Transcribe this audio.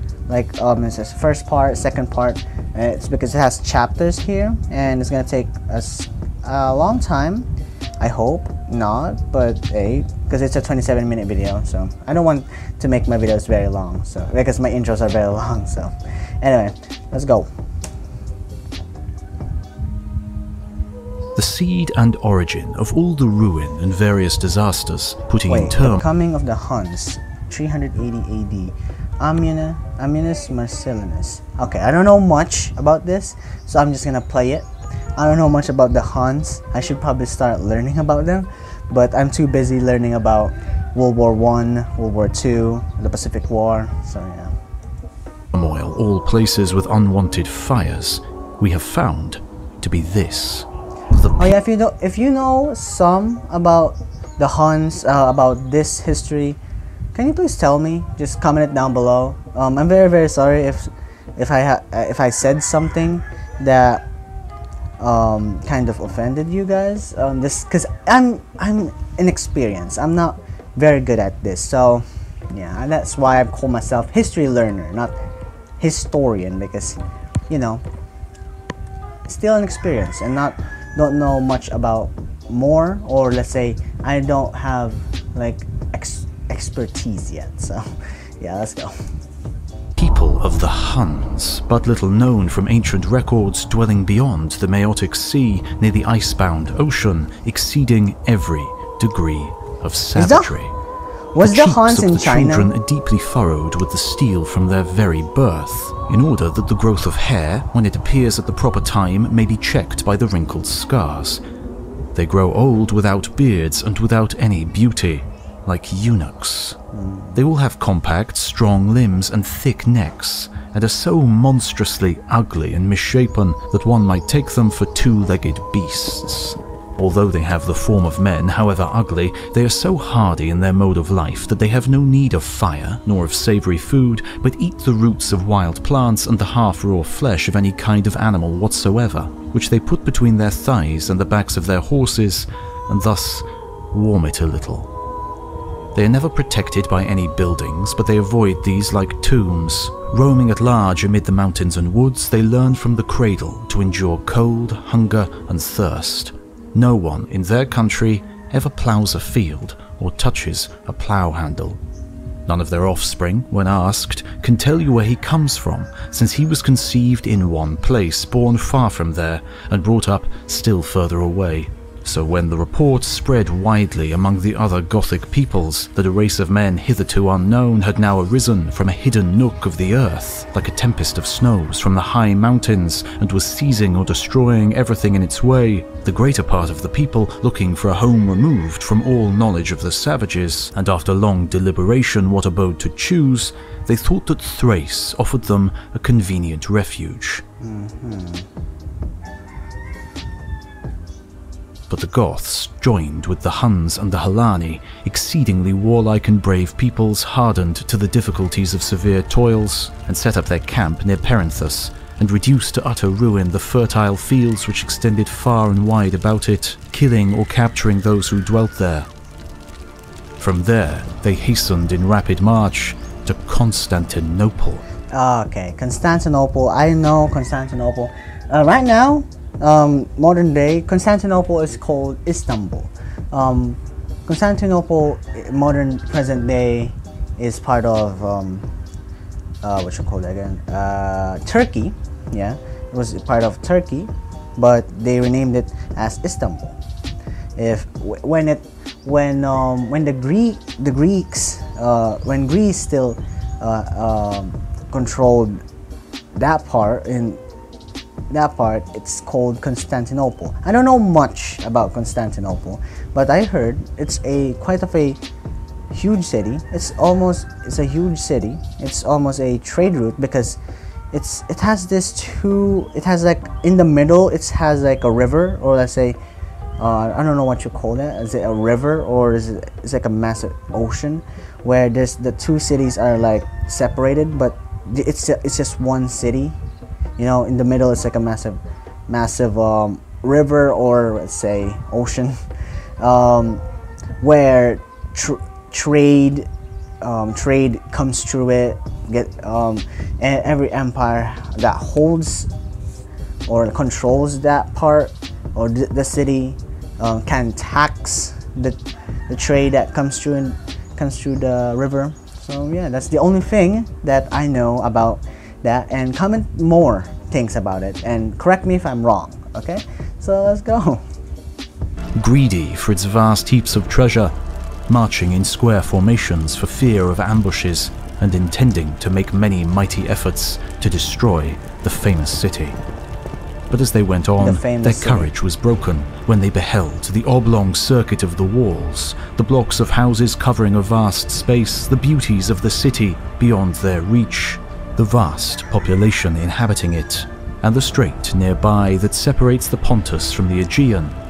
like um, it says first part, second part. It's because it has chapters here, and it's gonna take us a long time. I hope not, but hey, because it's a 27 minute video, so I don't want to make my videos very long. So because my intros are very long. So anyway, let's go. The seed and origin of all the ruin and various disasters, putting Wait, in terms. The coming of the Huns, 380 AD. Amina, Ammianus Marcellinus. Okay, I don't know much about this, so I'm just gonna play it. I don't know much about the Huns. I should probably start learning about them, but I'm too busy learning about World War One, World War Two, the Pacific War. So yeah. Turmoil, all places with unwanted fires, we have found to be this oh yeah, if you know if you know some about the Huns, uh, about this history, can you please tell me? Just comment it down below. Um, I'm very very sorry if if I if I said something that um, kind of offended you guys. Um, this because I'm I'm inexperienced. I'm not very good at this. So yeah, that's why I call myself history learner, not historian, because you know still an experience and not don't know much about more or let's say I don't have like ex expertise yet so yeah let's go people of the Huns, but little known from ancient records dwelling beyond the Maeotic Sea near the icebound ocean, exceeding every degree of savagery. Was the, the Huns in the China? children are deeply furrowed with the steel from their very birth, in order that the growth of hair, when it appears at the proper time, may be checked by the wrinkled scars. They grow old without beards and without any beauty, like eunuchs. They all have compact, strong limbs and thick necks, and are so monstrously ugly and misshapen that one might take them for two-legged beasts. Although they have the form of men, however ugly, they are so hardy in their mode of life that they have no need of fire, nor of savoury food, but eat the roots of wild plants and the half-raw flesh of any kind of animal whatsoever, which they put between their thighs and the backs of their horses, and thus warm it a little. They are never protected by any buildings, but they avoid these like tombs. Roaming at large amid the mountains and woods, they learn from the cradle to endure cold, hunger, and thirst. No one in their country ever ploughs a field or touches a plough handle. None of their offspring, when asked, can tell you where he comes from, since he was conceived in one place, born far from there, and brought up still further away. So when the report spread widely among the other Gothic peoples that a race of men hitherto unknown had now arisen from a hidden nook of the earth, like a tempest of snows from the high mountains, and was seizing or destroying everything in its way, the greater part of the people looking for a home removed from all knowledge of the savages, and after long deliberation what abode to choose, they thought that Thrace offered them a convenient refuge. Mm-hmm. But the Goths joined with the Huns and the Halani, exceedingly warlike and brave peoples hardened to the difficulties of severe toils, and set up their camp near Perinthus, and reduced to utter ruin the fertile fields which extended far and wide about it, killing or capturing those who dwelt there. From there, they hastened in rapid march to Constantinople. Ah, Okay, Constantinople. I know Constantinople. Uh, right now, um, modern day, Constantinople is called Istanbul. Um, Constantinople, eh, modern present day, is part of um, uh, what you call that again? Uh, Turkey. Yeah, it was part of Turkey, but they renamed it as Istanbul. If when it when um, when the Greek the Greeks uh, when Greece still uh, um, controlled that part in that part it's called Constantinople. I don't know much about Constantinople, but I heard it's a quite of a huge city. It's almost it's a huge city. It's almost a trade route because it's it has this two it has like in the middle it has like a river or let's say uh, I don't know what you call that. Is it a river or is it it's like a massive ocean where there's the two cities are like separated, but it's it's just one city. You know, in the middle it's like a massive, massive um, river or let's say ocean, um, where tr- trade um, trade comes through it. Get um, and every empire that holds or controls that part or th- the city um, can tax the, the trade that comes through and comes through the river so yeah that's the only thing that i know about that and comment more things about it and correct me if i'm wrong okay so let's go greedy for its vast heaps of treasure, marching in square formations for fear of ambushes, and intending to make many mighty efforts to destroy the famous city. But as they went on, The their city. courage was broken when they beheld the oblong circuit of the walls, the blocks of houses covering a vast space, the beauties of the city beyond their reach, the vast population inhabiting it, and the strait nearby that separates the Pontus from the Aegean.